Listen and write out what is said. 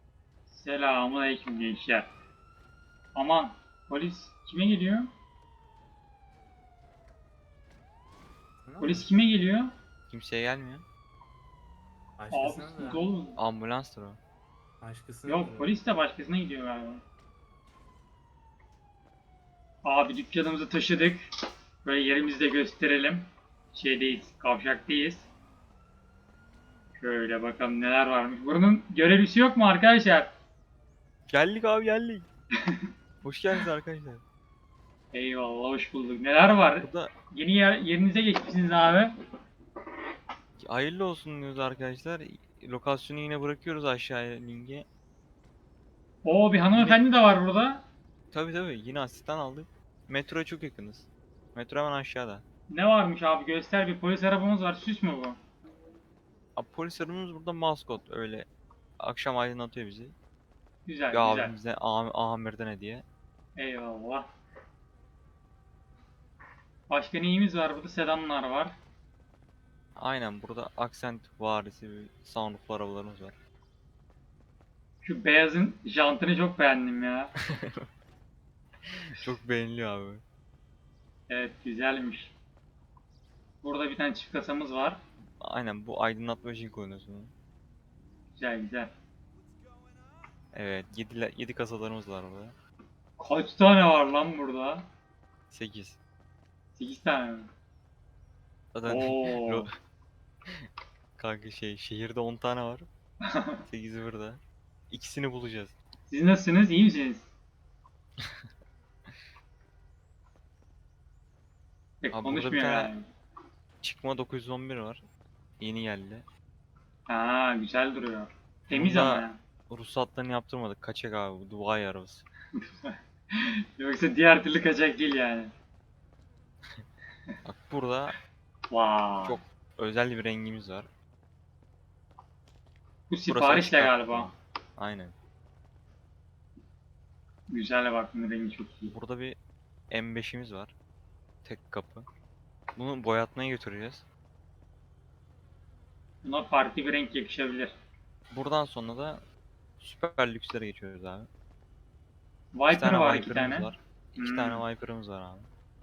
Selamun aleyküm gençler. Aman polis kime geliyor? Polis kime geliyor? Kimseye gelmiyor. Başkasına Abi da. Ambulanstır o. Başkasına Yok da- polis de başkasına gidiyor galiba. Abi dükkanımızı taşıdık. Böyle yerimizi de gösterelim. Şeydeyiz, kavşaktayız. Şöyle bakalım neler varmış. Buranın görevlisi yok mu arkadaşlar? Geldik abi geldik. Hoş geldiniz arkadaşlar. Eyvallah hoş bulduk. Neler var? Burada Yeni yer, yerinize geçmişsiniz abi. hayırlı olsun diyoruz arkadaşlar. Lokasyonu yine bırakıyoruz aşağıya linke. Oo bir hanımefendi de var burada. Tabi tabi yine asistan aldık. Metroya çok yakınız. Metro hemen aşağıda. Ne varmış abi göster bir polis arabamız var. Süs mü bu? Abi polis arabamız burada maskot öyle. Akşam aydınlatıyor bizi. Güzel Ya güzel. abimize am amirden hediye. Eyvallah. Başka neyimiz var burada? Sedanlar var. Aynen burada Accent varisi bir sunrooflu arabalarımız var. Şu beyazın jantını çok beğendim ya. Çok beğeniliyor abi. Evet güzelmiş. Burada bir tane çift kasamız var. Aynen bu aydınlatma için kullanıyorsun. Güzel güzel. Evet 7, 7 kasalarımız var burada. Kaç tane var lan burada? 8. 8 tane mi? Zaten Oo. Kanka şey şehirde 10 tane var. 8'i burada. İkisini bulacağız. Siz nasılsınız? İyi misiniz? Pek Abi burada bir konuşmuyor tane- yani. Çıkma 911 var. Yeni geldi. Ha güzel duruyor. Temiz Bunda- ama ya. Ruhsatlarını yaptırmadık. Kaçak abi bu Dubai arabası. Yoksa diğer türlü kaçak değil yani. Bak burada Vay. Çok- özel bir rengimiz var. Bu siparişle galiba. Aynen. Güzel bak bunun rengi çok iyi. Burada bir M5'imiz var. Tek kapı. Bunu boyatmaya götüreceğiz. Buna farklı bir renk yakışabilir. Buradan sonra da süper lükslere geçiyoruz abi. İki Viper tane var iki tane. var. İki Hmm. tane Viper'ımız var abi.